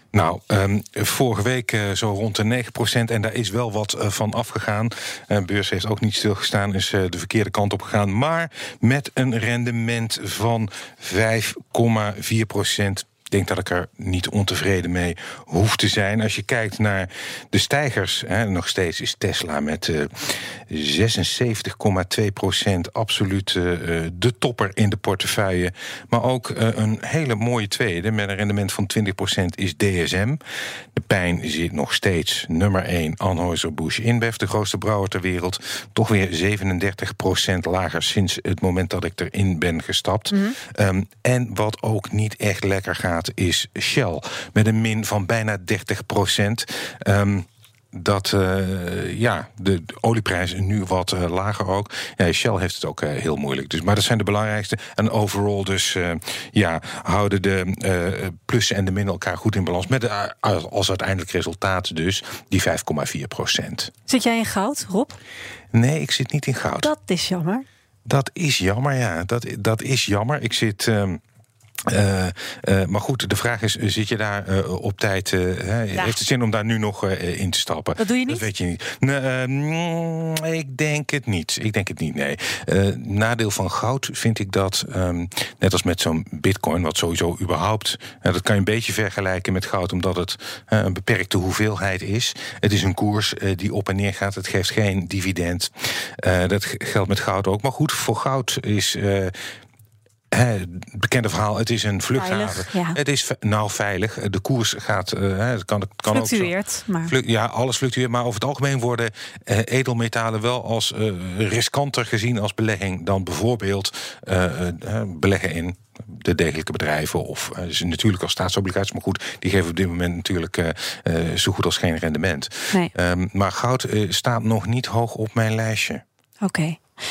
Nou, um, vorige week uh, zo rond de 9%. En daar is wel wat uh, van afgegaan. De uh, beurs heeft ook niet stilgestaan, is de verkeerde kant op gegaan. Maar met een rendement van 5,4% denk dat ik er niet ontevreden mee hoef te zijn. Als je kijkt naar de stijgers, hè, nog steeds is Tesla met uh, 76,2 procent absoluut uh, de topper in de portefeuille. Maar ook een hele mooie tweede met een rendement van 20 procent is DSM. Pijn zit nog steeds nummer 1 Anheuser-Busch InBev, de grootste brouwer ter wereld. Toch weer 37 procent lager sinds het moment dat ik erin ben gestapt. Mm -hmm. um, en wat ook niet echt lekker gaat is Shell. Met een min van bijna 30 procent. Um, dat uh, ja, de, olieprijs nu wat uh, lager ook. Ja, Shell heeft het ook uh, heel moeilijk. Dus, maar dat zijn de belangrijkste. En overal dus ja, houden de plussen en de minnen elkaar goed in balans. Met de, als uiteindelijk resultaat dus die 5,4 procent. Zit jij in goud, Rob? Nee, ik zit niet in goud. Dat is jammer. Dat is jammer, ja. Dat, dat is jammer. Ik zit... Um, uh, uh, maar goed, de vraag is: zit je daar uh, op tijd? Ja. Heeft het zin om daar nu nog in te stappen? Dat doe je niet? Dat weet je niet. Nee, mm, ik denk het niet. Ik denk het niet, nee. nadeel van goud vind ik dat, um, net als met zo'n bitcoin, wat sowieso überhaupt... dat kan je een beetje vergelijken met goud, omdat het een beperkte hoeveelheid is. Het is een koers die op en neer gaat. Het geeft geen dividend. dat geldt met goud ook. Maar goed, voor goud is het bekende verhaal, het is een vluchthaven. Ja. Het is nou veilig. De koers gaat. Uh, het kan, het kan fluctueert. Ook zo, maar. Ja, alles fluctueert. Maar over het algemeen worden uh, edelmetalen wel als uh, riskanter gezien als belegging dan bijvoorbeeld beleggen in de degelijke bedrijven of dus natuurlijk als staatsobligaties. Maar goed, die geven op dit moment natuurlijk zo goed als geen rendement. Nee. Um, maar goud staat nog niet hoog op mijn lijstje. Oké. Okay.